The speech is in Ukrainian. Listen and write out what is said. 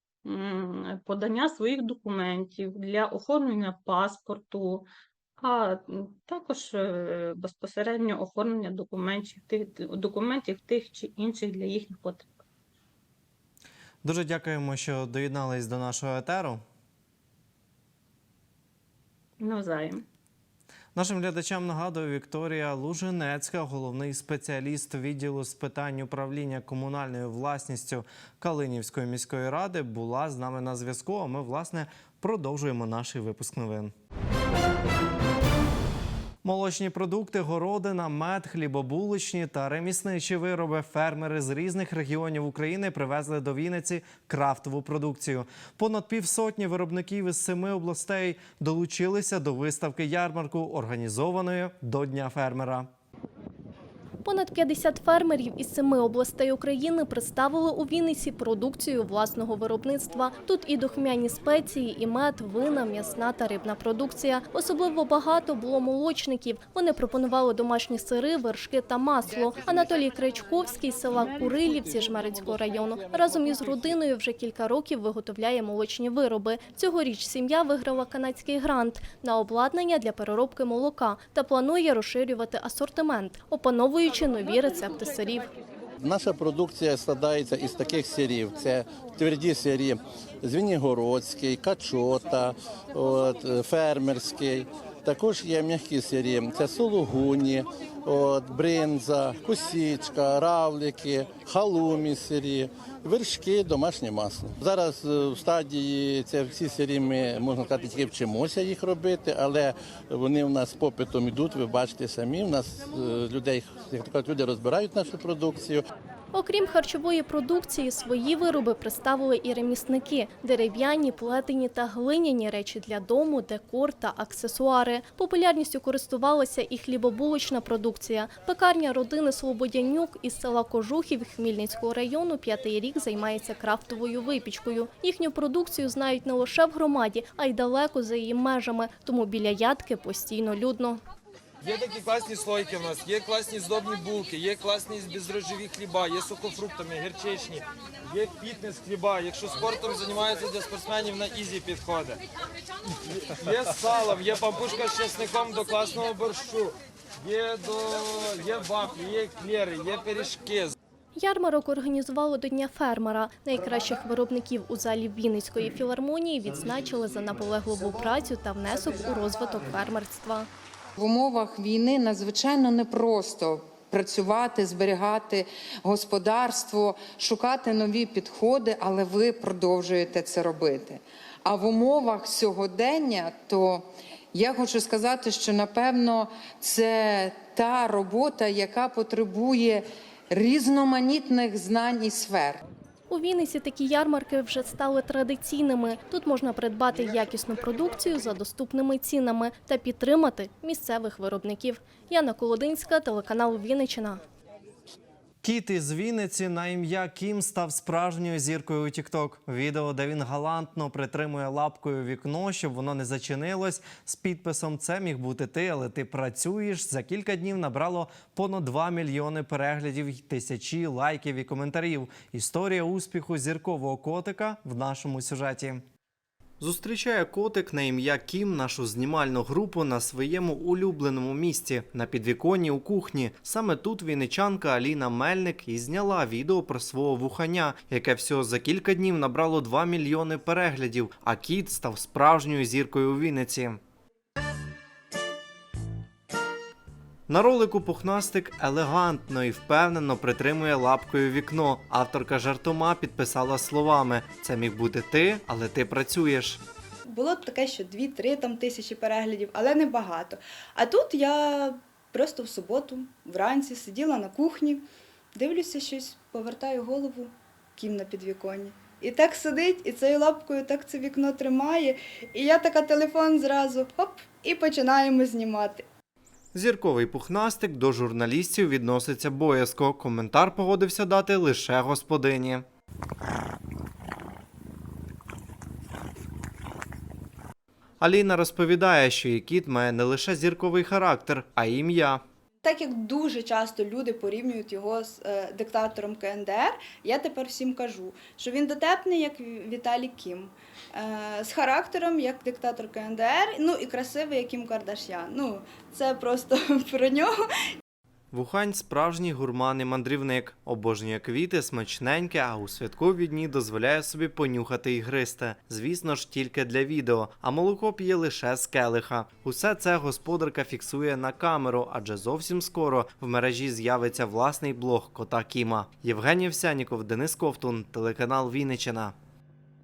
подання своїх документів, для оформлення паспорту, а також безпосередньо оформлення документів документів тих чи інших для їхніх потреб. Дуже дякуємо, що доєднались до нашого етеру. Навзаєм. Нашим глядачам нагадую Вікторія Луженецька, головний спеціаліст відділу з питань управління комунальною власністю Калинівської міської ради, була з нами на зв'язку. А ми, власне, продовжуємо наш випуск новин. Молочні продукти, городина, мед, хлібобуличні та ремісничі вироби. Фермери з різних регіонів України привезли до Вінниці крафтову продукцію. Понад півсотні виробників із семи областей долучилися до виставки ярмарку, організованої до Дня фермера. Понад 50 фермерів із семи областей України представили у Вінниці продукцію власного виробництва. Тут і духмяні спеції, і мед, вина, м'ясна та рибна продукція. Особливо багато було молочників. Вони пропонували домашні сири, вершки та масло. Анатолій Кричковський з села Курилівці Жмеринського району разом із родиною вже кілька років виготовляє молочні вироби. Цьогоріч сім'я виграла канадський грант на обладнання для переробки молока та планує розширювати асортимент, опановуючи нові рецепти сирів. Наша продукція складається із таких сирів. Це тверді сирі звінігородський, качота, от, фермерський. Також є м'які сирі. Це сулугуні, от, бринза, косічка, равлики, халумі сирі, вершки, домашнє масло. Зараз е, в стадії це всі сирі ми можна сказати, тільки вчимося їх робити, але вони в нас попитом ідуть. Ви бачите самі. У нас е, людей як кажуть, люди розбирають нашу продукцію. Окрім харчової продукції, свої вироби представили і ремісники – дерев'яні, плетені та глиняні речі для дому, декор та аксесуари. Популярністю користувалася і хлібобулочна продукція. Пекарня родини Слободянюк із села Кожухів Хмільницького району п'ятий рік займається крафтовою випічкою. Їхню продукцію знають не лише в громаді, а й далеко за її межами, тому біля ядки постійно людно. Є такі класні слойки в нас, є класні здобні булки, є класні бездрожжеві хліба, є сухофруктами, гірчичні, є фітнес хліба. Якщо спортом займаються для спортсменів на ізі підходить. Є з салом, є пампушка з чесником до класного борщу, є, до, є вафлі, є еклери, є пиріжки. Ярмарок організувало до Дня фермера. Найкращих виробників у залі Вінницької філармонії відзначили за наполегливу працю та внесок у розвиток фермерства. В умовах війни надзвичайно непросто працювати, зберігати господарство, шукати нові підходи, але ви продовжуєте це робити. А в умовах сьогодення, то я хочу сказати, що напевно це та робота, яка потребує різноманітних знань і сфер. У Вінниці такі ярмарки вже стали традиційними. Тут можна придбати якісну продукцію за доступними цінами та підтримати місцевих виробників. Яна Колодинська, телеканал Вінниччина. Кіт із Вінниці на ім'я Кім став справжньою зіркою у TikTok. Відео, де він галантно притримує лапкою вікно, щоб воно не зачинилось. З підписом Це міг бути ти, але ти працюєш. За кілька днів набрало понад 2 мільйони переглядів тисячі лайків і коментарів. Історія успіху зіркового котика в нашому сюжеті. Зустрічає котик на ім'я Кім нашу знімальну групу на своєму улюбленому місці на підвіконні у кухні. Саме тут віничанка Аліна Мельник і зняла відео про свого вухання, яке всього за кілька днів набрало 2 мільйони переглядів, а кіт став справжньою зіркою у Вінниці. На ролику пухнастик елегантно і впевнено притримує лапкою вікно. Авторка жартома підписала словами: Це міг бути ти, але ти працюєш. Було таке, що 2-3 там тисячі переглядів, але не багато. А тут я просто в суботу, вранці, сиділа на кухні, Дивлюся щось, повертаю голову, кім на підвіконні. І так сидить, і цією лапкою так це вікно тримає. І я така телефон зразу хоп, і починаємо знімати. Зірковий пухнастик до журналістів відноситься боязко. Коментар погодився дати лише господині. Аліна розповідає, що її кіт має не лише зірковий характер, а й ім'я. Так як дуже часто люди порівнюють його з е, диктатором КНДР, я тепер всім кажу, що він дотепний, як Віталій Кім, е, з характером, як диктатор КНДР, ну і красивий, як Кім Кардашян. Ну, це просто про нього. Вухань справжній гурман мандрівник. Обожнює квіти, смачненьке, а у святкові дні дозволяє собі понюхати і гристи. Звісно ж, тільки для відео, а молоко п'є лише з келиха. Усе це господарка фіксує на камеру, адже зовсім скоро в мережі з'явиться власний блог кота Кіма. Євгеній Овсяніков, Денис Ковтун, телеканал Вінниччина.